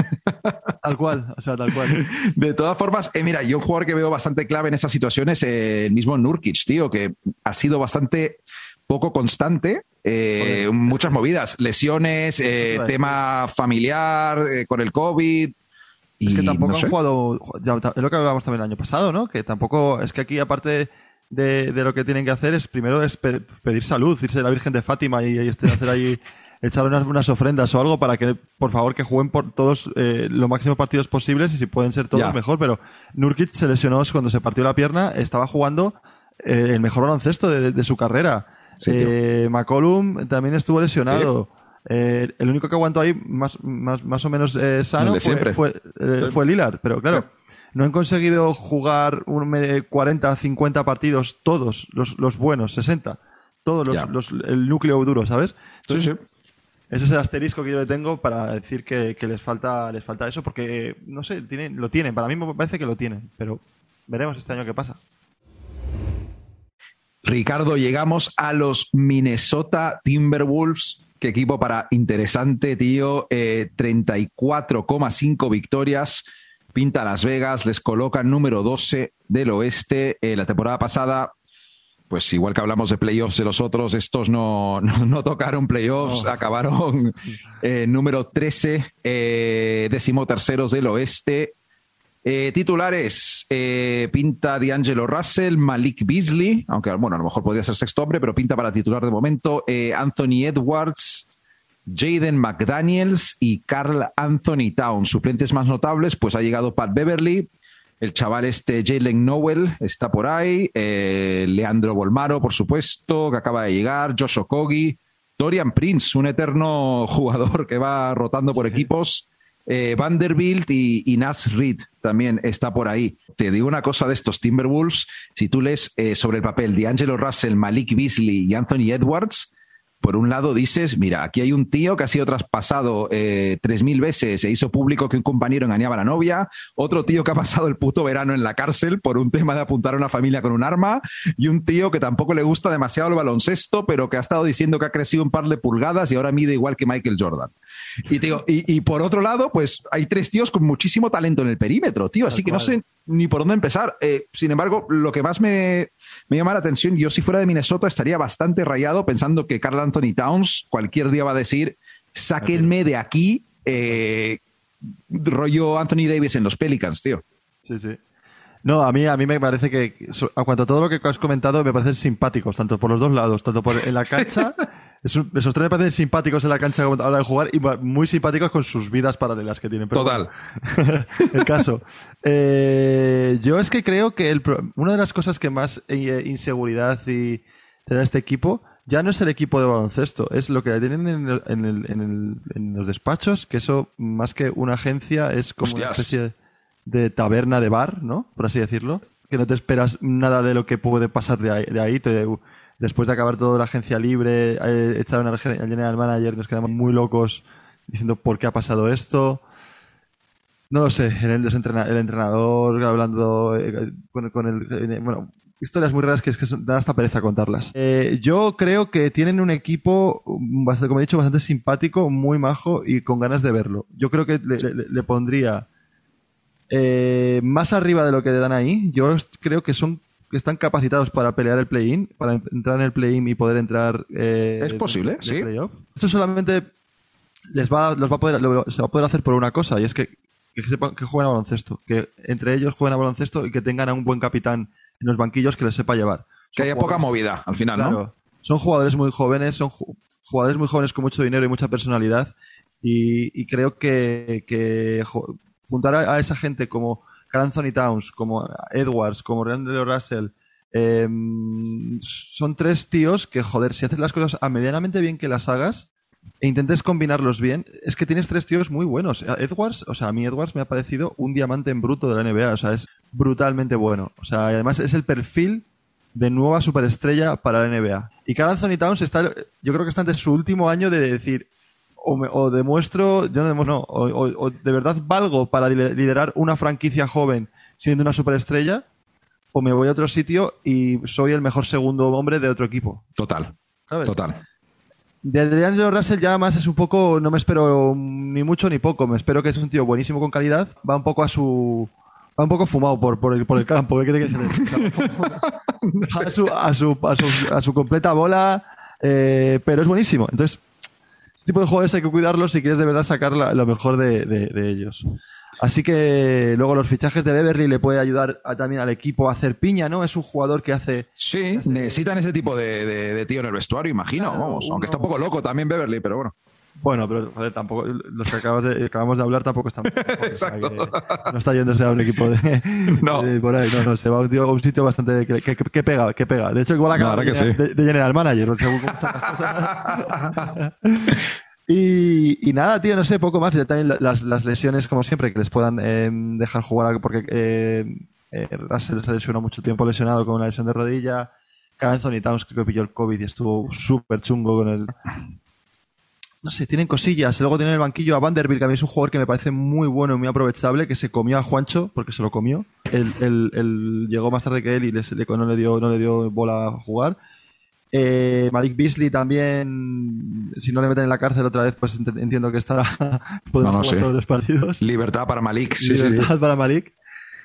Tal cual, o sea, tal cual. De todas formas, eh, mira, yo un jugador que veo bastante clave en estas situaciones, eh, el mismo Nurkic, tío, que ha sido bastante poco constante, eh, muchas movidas, lesiones, tema familiar, con el COVID. Y, es que tampoco han jugado, es lo que hablábamos también el año pasado, ¿no? Que tampoco, es que aquí aparte de, lo que tienen que hacer es primero es pedir salud, irse a la Virgen de Fátima y, y este, hacer ahí echar unas, ofrendas o algo para que, por favor, que jueguen por todos eh, los máximos partidos posibles y si pueden ser todos mejor. Pero Nurkic se lesionó cuando se partió la pierna, estaba jugando eh, el mejor baloncesto de, su carrera. eh, McCollum también estuvo lesionado. Eh, el único que aguantó ahí más, más, más o menos sano fue, fue, fue, Lillard, pero claro. No han conseguido jugar un 40, 50 partidos, todos los, los buenos, 60. Todos los, los, el núcleo duro, ¿sabes? sí, sí. Ese es el asterisco que yo le tengo para decir que, les falta les falta eso, porque, no sé, lo tienen. Para mí me parece que lo tienen, pero veremos este año qué pasa. Ricardo, llegamos a los Minnesota Timberwolves. Qué equipo para interesante, tío. 34,5 eh, victorias. Pinta Las Vegas, les coloca número 12 del oeste. Eh, la temporada pasada pues igual que hablamos de playoffs de los otros, estos no, no, tocaron playoffs, acabaron eh, número 13, eh, decimoterceros del oeste. Eh, titulares, eh, pinta D'Angelo Russell, Malik Beasley, aunque bueno, a lo mejor podría ser sexto hombre, pero pinta para titular de momento, Anthony Edwards, Jaden McDaniels y Carl Anthony Town. Suplentes más notables, pues ha llegado Pat Beverly, el chaval este Jalen Nowell está por ahí, eh, Leandro Bolmaro, por supuesto, que acaba de llegar, Josh Okogi, Dorian Prince, un eterno jugador que va rotando por equipos, eh, Vanderbilt y, y Nas Reed también está por ahí. te digo una cosa de estos Timberwolves, si tú lees eh, sobre el papel de Angelo Russell, Malik Beasley y Anthony Edwards, por un lado dices, mira, aquí hay un tío que ha sido traspasado eh, tres mil veces, se hizo público que un compañero engañaba a la novia, otro tío que ha pasado el puto verano en la cárcel por un tema de apuntar a una familia con un arma, y un tío que tampoco le gusta demasiado el baloncesto, pero que ha estado diciendo que ha crecido un par de pulgadas y ahora mide igual que Michael Jordan. Y, digo, y, por otro lado, pues hay tres tíos con muchísimo talento en el perímetro, tío, así que no sé ni por dónde empezar. Eh, sin embargo, lo que más me, me llama la atención. Yo si fuera de Minnesota estaría bastante rayado pensando que Carl Anthony Towns cualquier día va a decir, sáquenme de aquí, eh, rollo Anthony Davis en los Pelicans, tío. Sí, sí. No, a mí, a mí me parece que, a cuanto a todo lo que has comentado, me parecen simpáticos, tanto por los dos lados, tanto por en la cancha Esos, tres me parecen simpáticos en la cancha a la hora de jugar y muy simpáticos con sus vidas paralelas que tienen. Total. el caso. Eh, yo es que creo que una de las cosas que más eh, inseguridad y te da este equipo ya no es el equipo de baloncesto, es lo que tienen en, los despachos, que eso más que una agencia es como una especie de taberna de bar, ¿no? Por así decirlo. Que no te esperas nada de lo que puede pasar de ahí. De ahí te, después de acabar toda la agencia libre, eh, echaron al general manager, nos quedamos muy locos diciendo por qué ha pasado esto. No lo sé, el, el entrenador hablando eh, con, el... Eh, bueno, historias muy raras que es que da hasta pereza contarlas. yo creo que tienen un equipo, bastante, como he dicho, bastante simpático, muy majo y con ganas de verlo. Yo creo que le, pondría más arriba de lo que le dan ahí. Yo creo que son están capacitados para pelear el play-in, para entrar en el play-in y poder entrar. Eh, es posible, sí. Esto solamente les va, los va a poder, se va a poder hacer por una cosa, y es que, que sepan que jueguen a baloncesto, que entre ellos jueguen a baloncesto y que tengan a un buen capitán en los banquillos que les sepa llevar. que haya poca movida al final, ¿no? Son jugadores muy jóvenes, son jugadores muy jóvenes con mucho dinero y mucha personalidad, y, creo que, que juntar a esa gente como Anthony Towns, como Edwards, como Randall Russell, em, son tres tíos que, joder, si haces las cosas a medianamente bien que las hagas e intentes combinarlos bien, es que tienes tres tíos muy buenos. Edwards, o sea, a mí Edwards me ha parecido un diamante en bruto de la NBA, o sea, es brutalmente bueno. O sea, además es el perfil de nueva superestrella para la NBA. Y Carl Anthony Towns está, yo creo que está ante su último año de decir, o, demuestro, yo no, no o, de verdad valgo para liderar una franquicia joven siendo una superestrella, o me voy a otro sitio y soy el mejor segundo hombre de otro equipo. Total. Total. De Adriano Russell ya más es un poco, no me espero ni mucho ni poco, me espero que es un tío buenísimo con calidad, va un poco a su va un poco fumado por, por, el, por el campo, ¿qué que a, su, a, su, a, su, completa bola, eh, pero es buenísimo. Entonces, tipo de jugadores hay que cuidarlos si quieres de verdad sacar lo mejor de, ellos. Así que luego los fichajes de Beverly le puede ayudar también al equipo a hacer piña, ¿no? Es un jugador que hace. Sí, necesitan ese tipo de, tío en el vestuario, imagino. vamos, aunque está un poco loco también Beverly, pero bueno. Bueno, pero joder, tampoco, los que acabamos de, hablar tampoco están. Exacto. no está yéndose a un equipo de. No. por ahí, no, no, se va a un sitio bastante. que, que, pega, que pega. De hecho, igual acaba de, de, General Manager, según cómo están las cosas. Y, y, nada, tío, no sé, poco más. Y también las, las lesiones, como siempre, que les puedan eh, dejar jugar, porque eh, eh, Russell se lesionó mucho tiempo lesionado con una lesión de rodilla. Anthony Towns creo que pilló el COVID y estuvo súper chungo con el, no sé, tienen cosillas. Luego tienen el banquillo a Vanderbilt, que a mí es un jugador que me parece muy bueno y muy aprovechable, que se comió a Juancho, porque se lo comió. Él, llegó más tarde que él y no, le dio, no le dio bola a jugar. Eh, Malik Beasley también, si no le meten en la cárcel otra vez, pues entiendo que estará. Podemos jugar todos los partidos. Libertad para Malik. Libertad para Malik.